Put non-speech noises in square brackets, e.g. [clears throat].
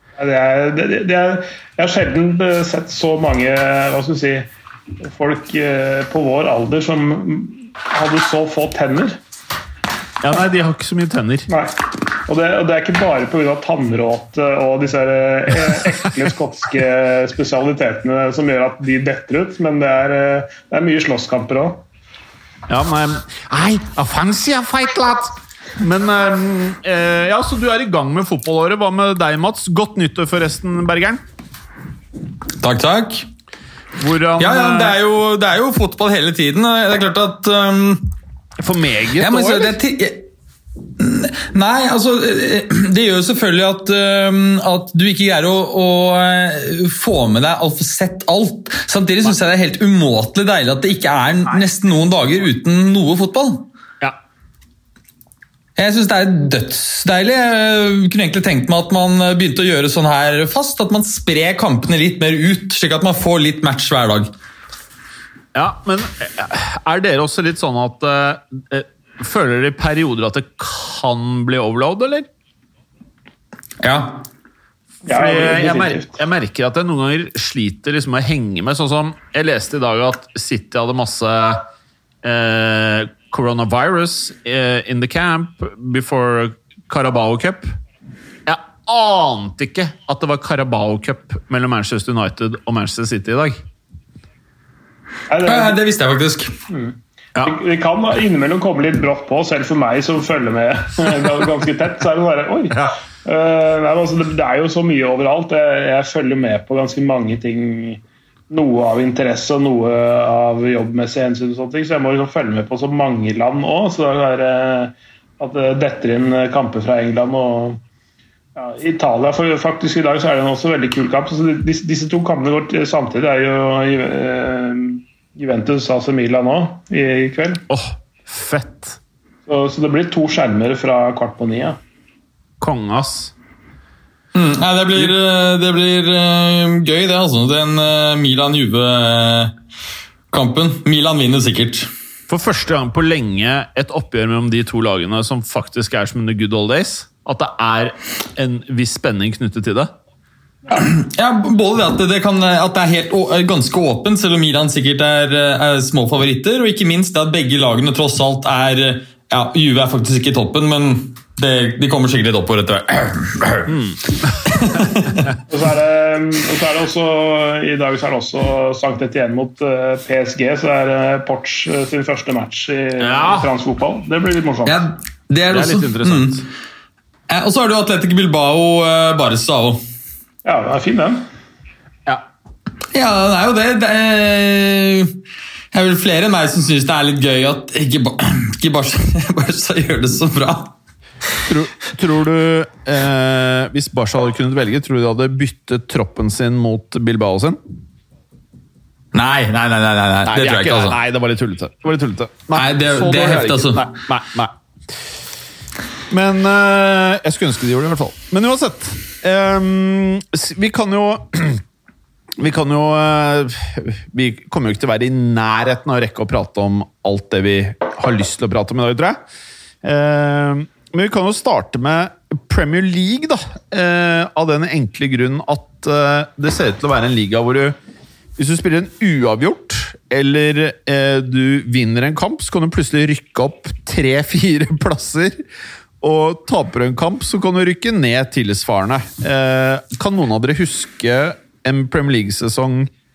Det er, det, det er, jeg har sjelden eh, sett så mange hva skal si, folk eh, på vår alder som hadde så få tenner. Ja, nei, de har ikke så mye tenner. Nei. Og det, og det er ikke bare pga. tannråte og disse eh, ekle skotske [laughs] spesialitetene som gjør at de detter ut, men det er, eh, det er mye slåsskamper òg. Ja, men Nei, a fancy a fight, lad! Men eh, eh, ja, så du er i gang med fotballåret. Hva med deg, Mats? Godt nyttår, forresten, Bergeren. Takk, takk. Hvordan Ja, ja, det eh, er, jo, det er jo fotball hele tiden. Det er klart at um, For meget år, det jeg- Nei, altså eh, Det gjør jo selvfølgelig at, at du ikke greier å, å øh, få med deg alt, sett alt. Samtidig syns jeg det er helt umåtelig deilig at det ikke er nesten noen dager uten noe fotball. Ja. Jeg syns det er dødsdeilig. Jeg kunne egentlig tenkt meg at man begynte å gjøre sånn her fast. At man sprer kampene litt mer ut, slik at man får litt match hver dag. Ja, men er dere også litt sånn at eh, Føler dere i perioder at det kan bli overload, eller? Ja. Ja, Fordi jeg, mer, jeg merker at jeg noen ganger sliter liksom med å henge med. Sånn som Jeg leste i dag at City hadde masse eh, coronavirus eh, in the camp before Carabao Cup. Jeg ante ikke at det var Carabao Cup mellom Manchester United og Manchester City i dag. Det, Det visste jeg faktisk. Ja. det kan innimellom komme litt brått på, selv for meg som følger med [laughs] ganske tett. Så er det bare Oi! Eh, nei, altså, det, er jo så mye overalt. Jeg, jeg følger med på ganske mange ting. Noe av interesse og noe av jobbmessig hensyn. og sånne ting, Så jeg må liksom følge med på så mange land òg. Så det er uh, at det detter inn kamper fra England og ja, Italia for faktisk i dag så er det en også veldig kul kamp. Så disse, disse to kampene går samtidig. Er jo eh, Juventus AC Milan nå i, kveld. Åh, fett! Så, så det blir to skjermer fra kvart på ni. Ja. Konge, ass. Mm, nei, det blir, eh, det blir uh, gøy, det, altså. Den uh, Milan-Juve-kampen. Milan vinner sikkert. For første gang på lenge et oppgjør mellom de to lagene som faktisk er som under good old days. At det er en viss spenning knyttet til det. Ja, Både det at det, kan, at det er helt, ganske åpent, selv om Milan sikkert er, er små favoritter, og ikke minst det at begge lagene tross alt er ja, Juve er faktisk ikke i toppen, men det, de kommer sikkert litt oppover etter hvert. Og så er det, og så er det også, I dag så er det også Sankt Etienne mot eh, PSG. Så er det Porch eh, sin første match i Ja. fransk fotball. Det blir litt morsomt. Ja, det er, Det er også, litt interessant. Mm. Og så har du Atletic Bilbao Barca òg. Ja, den er fin, den. Ja. Ja, det er jo det. Det er, det er vel flere enn meg som syns det er litt gøy at ikke, Ba- [clears throat] [laughs] Barca, gjør det så bra. Tror, tror du, eh, hvis Barca hadde kunnet velge, tror du de hadde byttet troppen sin mot Bilbao sin? Nei, nei, nei, nei, nei, nei. det tror jeg ikke. altså. Nei, det var litt tullete. Det var litt tullete. Nei, det- det, det er heftig, altså. Nei, nei, nei. Men eh, jeg skulle ønske de gjorde det, i hvert fall. Men uansett. ehm, vi kan jo [clears throat] Vi kan jo eh, Vi kommer jo ikke til å være i nærheten av å rekke å prate om alt det vi har lyst til å prate om i dag, tror jeg. Ehm, men vi kan jo starte med Premier League, da. eh, av den enkle grunn at eh, det ser ut til å være en liga hvor du hvis du spiller en uavgjort, eller eh, du vinner en kamp, så kan du plutselig rykke opp tre-fire [laughs] plasser. Og taper du en kamp, så kan du rykke ned tilsvarende. Eh, kan noen av dere huske en Premier League-sesong